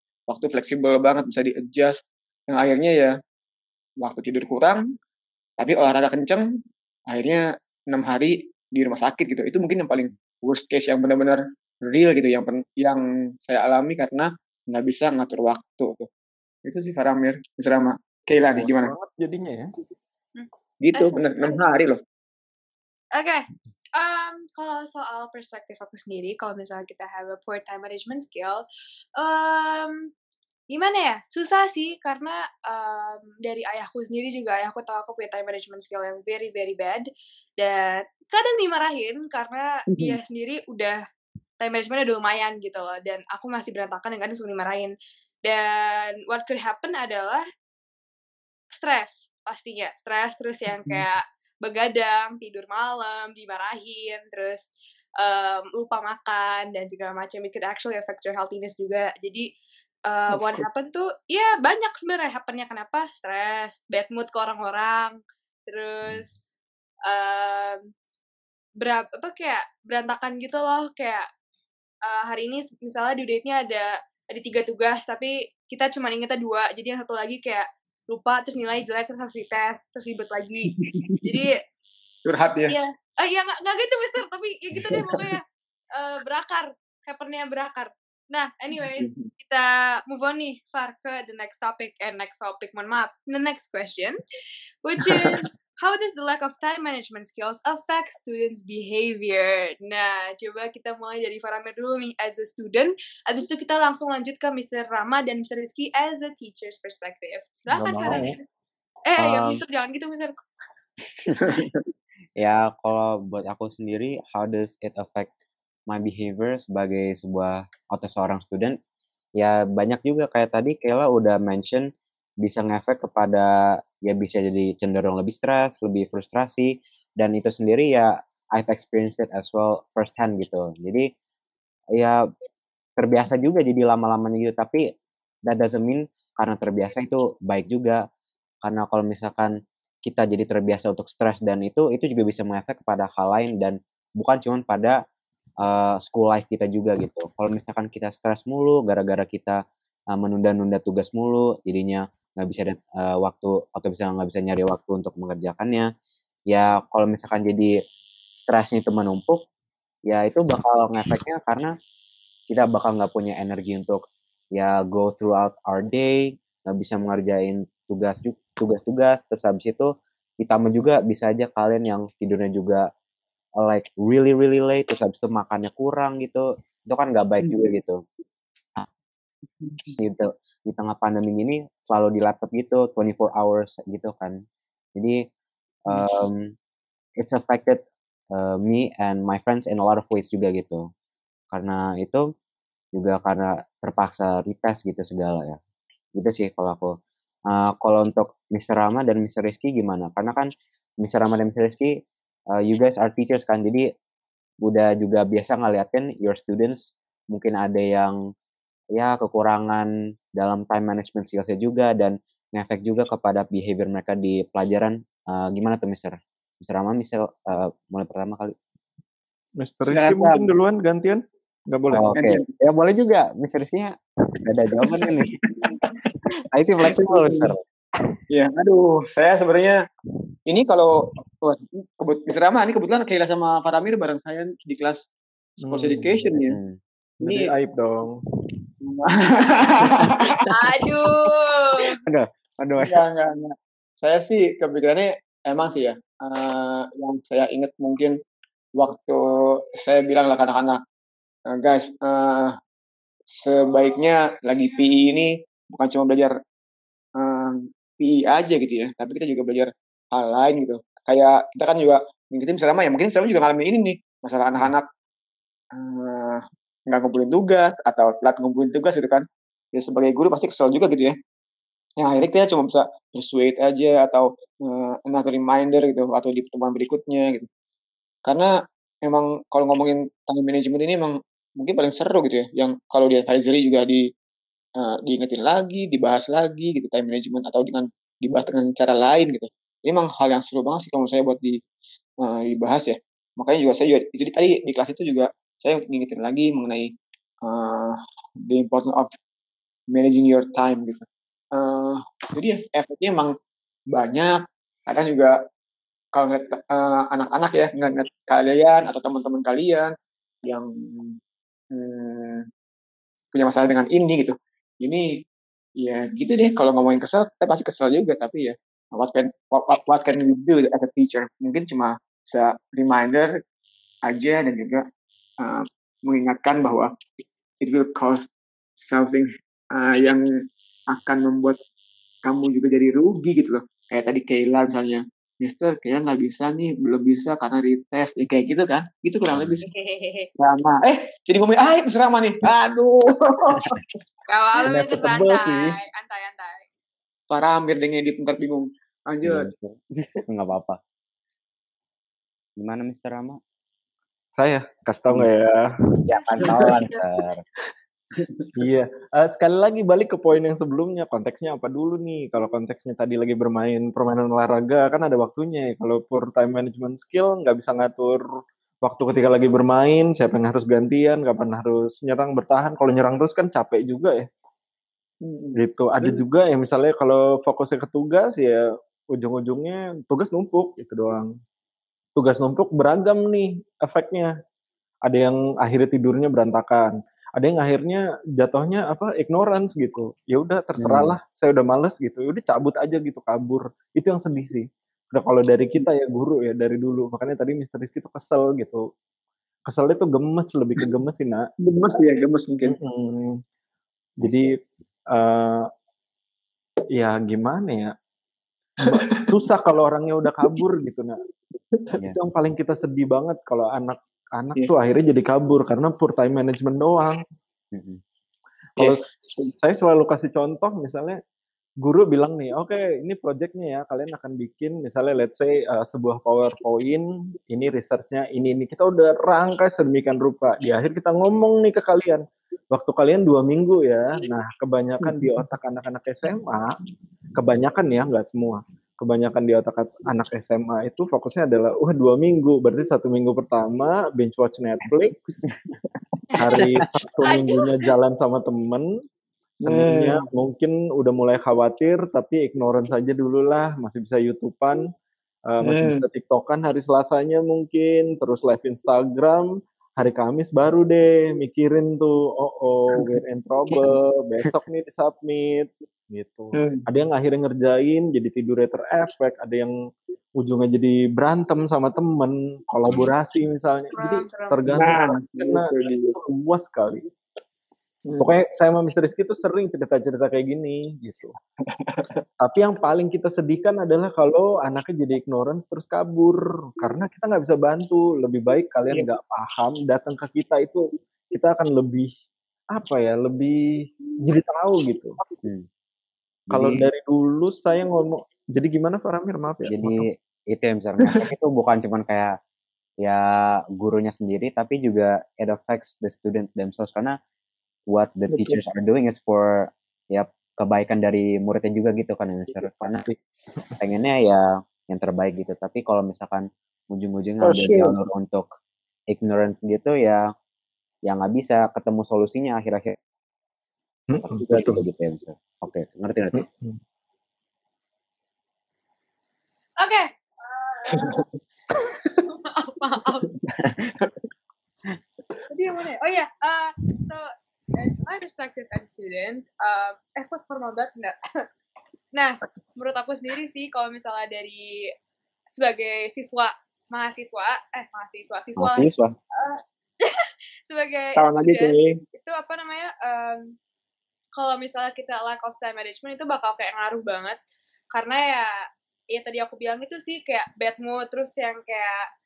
waktu fleksibel banget bisa di-adjust. Yang akhirnya ya waktu tidur kurang, tapi olahraga kenceng, akhirnya enam hari di rumah sakit gitu. Itu mungkin yang paling worst case yang benar-benar real gitu, yang yang saya alami karena nggak bisa ngatur waktu tuh. Itu sih Faramir, Mr. Rama. Kayla nih gimana? Jadinya ya. Gitu, Eh, bener enam hari loh. Oke, um, kalau soal perspektif aku sendiri, kalau misalnya kita have a poor time management skill, um, gimana ya? Susah sih karena um, dari ayahku sendiri juga ayahku tahu aku punya time management skill yang very very bad dan kadang dimarahin karena mm-hmm. dia sendiri udah time management udah lumayan gitu loh dan aku masih berantakan dan kadang suka dimarahin. Dan what could happen adalah stres pastinya. Stres terus yang mm-hmm. kayak begadang tidur malam dimarahin terus um, lupa makan dan segala macam. It could actually affect your healthiness juga. Jadi uh, what happen tuh ya banyak sebenarnya happennya. Kenapa? Stres bad mood ke orang-orang terus um, berapa apa kayak berantakan gitu loh. Kayak uh, hari ini misalnya di date-nya ada ada tiga tugas tapi kita cuma ingetnya dua jadi yang satu lagi kayak lupa terus nilai jelek terus harus dites terus ribet lagi. Jadi curhat ya? iya. Uh, ya nggak nggak gitu mister tapi ya gitu deh pokoknya. Uh, berakar happennya berakar Nah, anyways, kita move on nih, Far, ke the next topic. And next topic, mohon maaf, the next question, which is, how does the lack of time management skills affect students' behavior? Nah, coba kita mulai dari Faramir dulu nih, as a student. Abis itu kita langsung lanjut ke Mr. Rama dan Mr. Rizky as a teacher's perspective. Silahkan, Faramir. Eh, um, ya Mr. Jangan gitu, Mr. ya, kalau buat aku sendiri, how does it affect my behavior sebagai sebuah atau seorang student ya banyak juga kayak tadi Kayla udah mention bisa ngefek kepada ya bisa jadi cenderung lebih stres, lebih frustrasi dan itu sendiri ya I've experienced it as well first hand gitu. Jadi ya terbiasa juga jadi lama-lamanya gitu tapi that doesn't mean karena terbiasa itu baik juga karena kalau misalkan kita jadi terbiasa untuk stres dan itu itu juga bisa mengefek kepada hal lain dan bukan cuma pada uh, school life kita juga gitu. Kalau misalkan kita stres mulu gara-gara kita uh, menunda-nunda tugas mulu, jadinya nggak bisa uh, waktu atau bisa nggak bisa nyari waktu untuk mengerjakannya. Ya kalau misalkan jadi stresnya itu menumpuk, ya itu bakal ngefeknya karena kita bakal nggak punya energi untuk ya go throughout our day, nggak bisa mengerjain tugas tugas-tugas, terus habis itu ditambah juga bisa aja kalian yang tidurnya juga like really really late terus habis itu makannya kurang gitu itu kan nggak baik juga gitu gitu di tengah pandemi ini selalu di laptop gitu 24 hours gitu kan jadi um, it's affected uh, me and my friends in a lot of ways juga gitu karena itu juga karena terpaksa retest gitu segala ya gitu sih kalau aku uh, kalau untuk Mr. Rama dan Mr. Rizky gimana karena kan Mr. Rama dan Mr. Rizky uh, you guys are teachers kan jadi udah juga biasa ngeliatin your students mungkin ada yang ya kekurangan dalam time management skillsnya juga dan ngefek juga kepada behavior mereka di pelajaran. Uh, gimana tuh Mister? Mister Rama misal uh, mulai pertama kali. Mister Rizky mungkin duluan gantian? Nggak boleh? Oh, oke. Okay. ya boleh juga. Mister Rizky ada jawaban nih. Saya sih fleksibel Mister Ya, aduh, saya sebenarnya ini kalau oh, kebut Rama ini kebetulan Kaila sama Faramir bareng saya di kelas sports hmm. education ya. Hmm. Ini aib dong. aduh. Aduh, aduh. Enggak, enggak, enggak. Saya sih kepikirannya emang sih ya. Uh, yang saya ingat mungkin waktu saya bilang lah anak-anak, uh, guys, uh, sebaiknya lagi PI ini bukan cuma belajar PI aja gitu ya, tapi kita juga belajar hal lain gitu. Kayak kita kan juga ngikutin misalnya ya mungkin saya juga ngalamin ini nih, masalah anak-anak uh, nggak ngumpulin tugas atau telat ngumpulin tugas gitu kan. Ya sebagai guru pasti kesel juga gitu ya. Ya akhirnya kita cuma bisa persuade aja atau uh, another reminder gitu atau di pertemuan berikutnya gitu. Karena emang kalau ngomongin time management ini emang mungkin paling seru gitu ya. Yang kalau di advisory juga di uh, diingetin lagi, dibahas lagi gitu time management atau dengan dibahas dengan cara lain gitu. Ini memang hal yang seru banget sih kalau saya buat di uh, dibahas ya. Makanya juga saya juga itu tadi di kelas itu juga saya ngingetin lagi mengenai uh, the importance of managing your time gitu. Uh, jadi ya efeknya emang banyak. Kadang juga kalau ngeliat uh, anak-anak ya ngeliat kalian atau teman-teman kalian yang hmm, punya masalah dengan ini gitu ini ya gitu deh kalau ngomongin kesel kita pasti kesel juga tapi ya what can what, what can we do as a teacher mungkin cuma bisa reminder aja dan juga uh, mengingatkan bahwa it will cost something uh, yang akan membuat kamu juga jadi rugi gitu loh. Kayak tadi Kayla misalnya, Mister, kayaknya nggak bisa nih, belum bisa karena retest, ya, kayak gitu kan? Gitu kurang lebih sih. Sama. Eh, jadi ngomongin ah serama nih. Aduh. Kalau lu itu santai, sih. santai, santai. Parah hampir dengan di bentar bingung. Iya, Lanjut. Mister. Nggak apa-apa. Gimana Mister Rama? Saya kasih tau nggak ya? Ya kan tahu. Iya, Eh, sekali lagi balik ke poin yang sebelumnya, konteksnya apa dulu nih? Kalau konteksnya tadi lagi bermain permainan olahraga, kan ada waktunya ya. Kalau for time management skill, nggak bisa ngatur waktu ketika lagi bermain, siapa yang harus gantian, kapan harus nyerang, bertahan. Kalau nyerang terus kan capek juga ya. Hmm. Gitu. Ada juga yang misalnya kalau fokusnya ke tugas, ya ujung-ujungnya tugas numpuk, itu doang. Tugas numpuk beragam nih efeknya. Ada yang akhirnya tidurnya berantakan ada yang akhirnya jatuhnya apa ignorance gitu. Ya udah terserah Hmm. lah saya udah males gitu. Ya udah cabut aja gitu kabur. Itu yang sedih sih. Udah kalau dari kita ya guru ya dari dulu. Makanya tadi Mister Rizky tuh kesel gitu. Keselnya tuh gemes lebih ke gemes sih nak. Gemes ya, gemes mungkin. Mm-mm. jadi eh ya gimana ya? Susah kalau orangnya udah kabur gitu nak. Iya. itu yang paling kita sedih banget kalau anak anak Iya. tuh akhirnya jadi kabur karena poor time management doang Mm-mm. Kalau Yes. saya selalu kasih contoh, misalnya guru bilang nih, oke ini projectnya ya, kalian akan bikin misalnya let's say uh, sebuah PowerPoint, ini researchnya ini ini kita udah rangkai sedemikian rupa. Di akhir kita ngomong nih ke kalian, waktu kalian dua minggu ya. Nah kebanyakan di otak anak-anak SMA, kebanyakan ya nggak semua, kebanyakan di otak anak SMA itu fokusnya adalah, wah dua minggu, berarti satu minggu pertama binge watch Netflix, hari satu minggunya jalan sama temen, Seninnya mungkin udah mulai khawatir, tapi ignorance saja dulu lah, masih bisa YouTubean, eh, masih Hmm. bisa TikTokan hari Selasanya mungkin, terus live Instagram, hari Kamis baru deh mikirin tuh, oh oh, we're in trouble, besok nih di submit, gitu. Hmm. Ada yang akhirnya ngerjain, jadi tidurnya terefek, ada yang ujungnya jadi berantem sama temen, kolaborasi misalnya, jadi tergantung Nah, karena itu dia. itu luas sekali. Hmm. Pokoknya saya sama Mr. Rizky tuh sering cerita-cerita kayak gini gitu. Tapi yang paling kita sedihkan adalah kalau anaknya jadi ignorance terus kabur karena kita nggak bisa bantu. Lebih baik kalian Yes. nggak paham datang ke kita itu kita akan lebih apa ya lebih jadi tahu gitu. Hmm. Kalau dari dulu saya ngomong jadi gimana Pak Ramir maaf ya. Jadi itu yang misalnya itu bukan cuman kayak ya gurunya sendiri tapi juga it affects the student themselves karena what the Betul. teachers are doing is for ya kebaikan dari muridnya juga gitu kan ya mister karena pengennya ya yang terbaik gitu tapi kalau misalkan ujung-ujungnya ambil sure. jalur untuk ignorance gitu ya ya nggak bisa ketemu solusinya akhir-akhir Mm-mm, juga betul. gitu, gitu ya oke ngerti ngerti Mm-mm. Oke. maaf, maaf. Yang mana? ya? Oh iya, uh, so as my perspective as a student, uh, eh kok formal banget enggak? nah, menurut aku sendiri sih kalau misalnya dari sebagai siswa mahasiswa, eh mahasiswa, siswa mahasiswa sebagai Tahun lagi student, cuy. itu apa namanya um, kalau misalnya kita lack of time management itu bakal kayak ngaruh banget karena ya ya tadi aku bilang itu sih kayak bad mood terus yang kayak